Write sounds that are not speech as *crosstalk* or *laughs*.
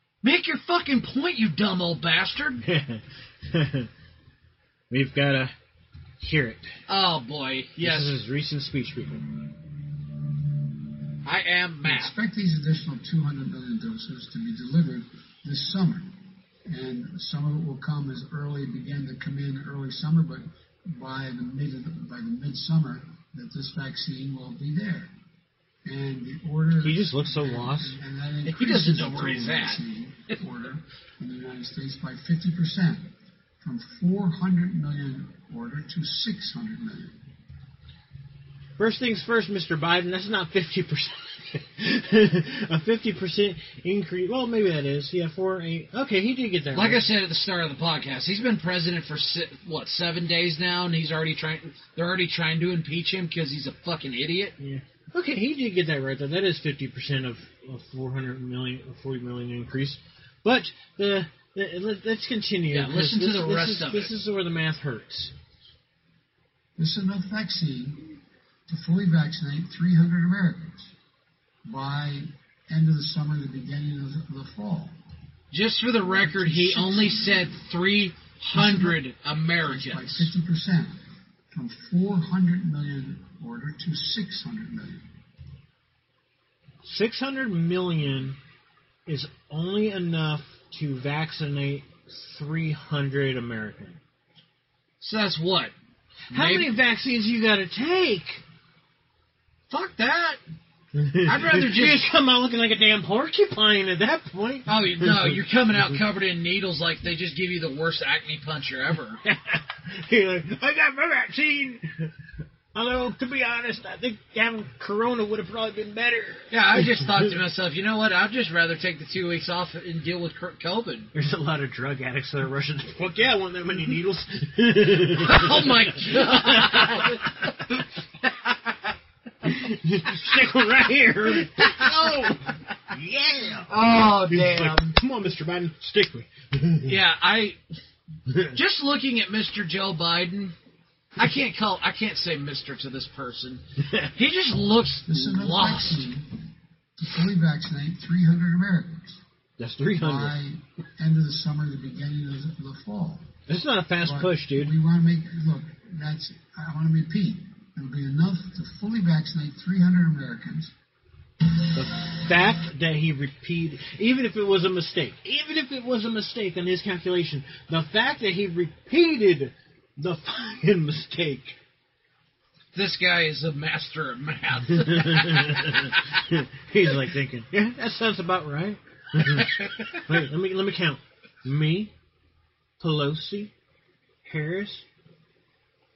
make your fucking point, you dumb old bastard. *laughs* We've got to hear it. Oh boy, yes, This is his recent speech, people. I am We mad. expect these additional 200 million doses to be delivered this summer. And some of it will come as early, begin to come in early summer, but by the mid by the midsummer, that this vaccine will be there. And the order. He just looks so lost. And that He doesn't increases know the where he's total at. vaccine order in the United States by 50%, from 400 million order to 600 million. First things first, Mr. Biden, that's not 50%. *laughs* a 50% increase. Well, maybe that is. Yeah, four, eight. Okay, he did get there. Like I said at the start of the podcast, he's been president for si- what seven days now, and he's already trying. They're already trying to impeach him because he's a fucking idiot. Yeah. Okay, he did get that right, though. That is 50% of a 400 million, a 40 million increase. But the, the let, let's continue. Yeah, listen to This- the this rest is, of This it. is where the math hurts. This is enough vaccine to fully vaccinate 300 Americans by end of the summer, the beginning of the, the fall. Just for the record, he only said 300 By Americans. 50%, from 400 million order to 600 million. 600 million is only enough to vaccinate 300 Americans. So that's what? How Maybe- many vaccines you gotta take? Fuck that. I'd *laughs* rather just- you come out looking like a damn porcupine at that point. Oh, you- no, you're coming out covered in needles like they just give you the worst acne puncher ever. *laughs* you're like, I got my vaccine. Although, to be honest, I think having Corona would have probably been better. Yeah, I just thought to myself, you know what? I'd just rather take the two weeks off and deal with cur- COVID. There's a lot of drug addicts that are rushing. Fuck yeah, I want that many *laughs* needles. *laughs* Oh my god. Stick one right here. oh, yeah. oh Like, come on, Mr. Biden, stick *laughs* me. *laughs* Yeah, I just looking at Mr. Joe Biden. I can't call. I can't say Mister to this person. He just looks This is enough lost. vaccine to fully vaccinate 300 Americans That's 300. by end of the summer, the beginning of the, the fall. That's not a fast But push, dude. We want to make look. That's I want to repeat. It'll be enough to fully vaccinate 300 Americans The fact that he repeated, even if it was a mistake, even if it was a mistake on his calculation, the fact that he repeated the fucking mistake this guy is a master of math. *laughs* He's like thinking, yeah, that sounds about right. *laughs* Wait, let me let me count. Me, Pelosi, Harris.